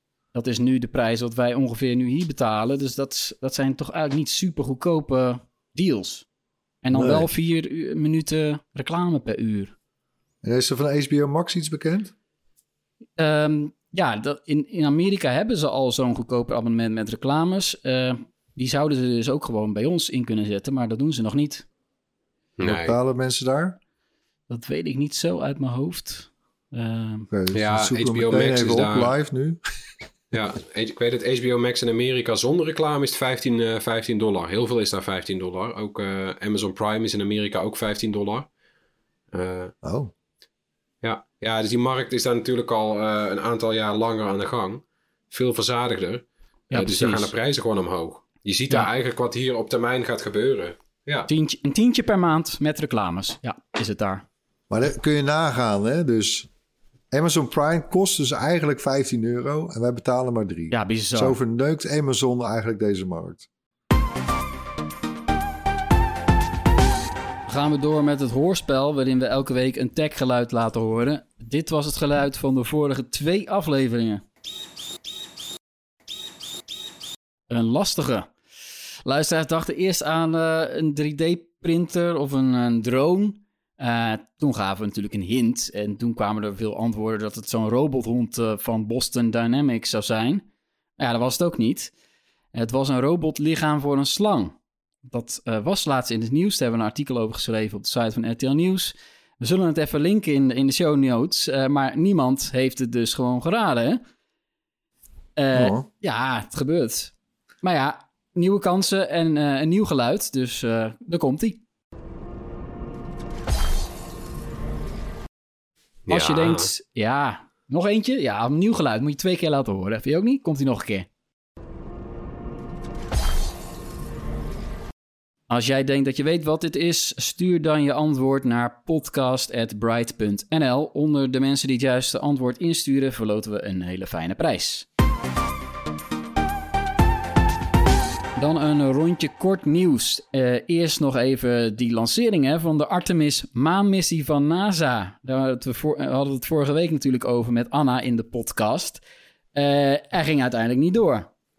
Dat is nu de prijs wat wij ongeveer nu hier betalen. Dus dat, dat zijn toch eigenlijk niet super goedkope deals. En dan wel vier minuten reclame per uur. En is er van HBO Max iets bekend? Um, ja, dat, in, in Amerika hebben ze al zo'n goedkoper abonnement met reclames. Uh, die zouden ze dus ook gewoon bij ons in kunnen zetten, maar dat doen ze nog niet. Nee. Betalen mensen daar? Dat weet ik niet zo uit mijn hoofd. Uh, okay, dus ja, HBO Max is daar... live nu. Ja, ik weet het, HBO Max in Amerika zonder reclame is 15, uh, 15 dollar. Heel veel is daar 15 dollar. Ook uh, Amazon Prime is in Amerika ook 15 dollar. Uh, oh. Ja, ja, dus die markt is daar natuurlijk al uh, een aantal jaar langer aan de gang. Veel verzadigder. Ja, dus dan gaan de prijzen gewoon omhoog. Je ziet ja. daar eigenlijk wat hier op termijn gaat gebeuren. Ja. Tientje, een tientje per maand met reclames. Ja, is het daar. Maar dat kun je nagaan, hè? Dus Amazon Prime kost dus eigenlijk 15 euro en wij betalen maar 3. Ja, bizar. Zo verneukt Amazon eigenlijk deze markt. gaan we door met het hoorspel waarin we elke week een techgeluid laten horen. Dit was het geluid van de vorige twee afleveringen. Een lastige. Luisteraars dachten eerst aan uh, een 3D-printer of een, een drone. Uh, toen gaven we natuurlijk een hint. En toen kwamen er veel antwoorden dat het zo'n robothond uh, van Boston Dynamics zou zijn. Ja, dat was het ook niet. Het was een robotlichaam voor een slang. Dat uh, was laatst in het nieuws. Daar hebben we een artikel over geschreven op de site van RTL Nieuws. We zullen het even linken in, in de show notes. maar niemand heeft het dus gewoon geraden. Oh. Ja, het gebeurt. Maar ja, nieuwe kansen en een nieuw geluid. Dus daar komt-ie. Als je denkt, ja, nog eentje? Ja, een nieuw geluid. Moet je twee keer laten horen. Vind je ook niet? Komt hij nog een keer. Als jij denkt dat je weet wat dit is, stuur dan je antwoord naar podcast.bright.nl. Onder de mensen die het juiste antwoord insturen, verloten we een hele fijne prijs. Dan een rondje kort nieuws. Uh, eerst nog even die lancering hè, van de Artemis maanmissie van NASA. Daar hadden we, voor, hadden we het vorige week natuurlijk over met Anna in de podcast. Uh, hij ging uiteindelijk niet door.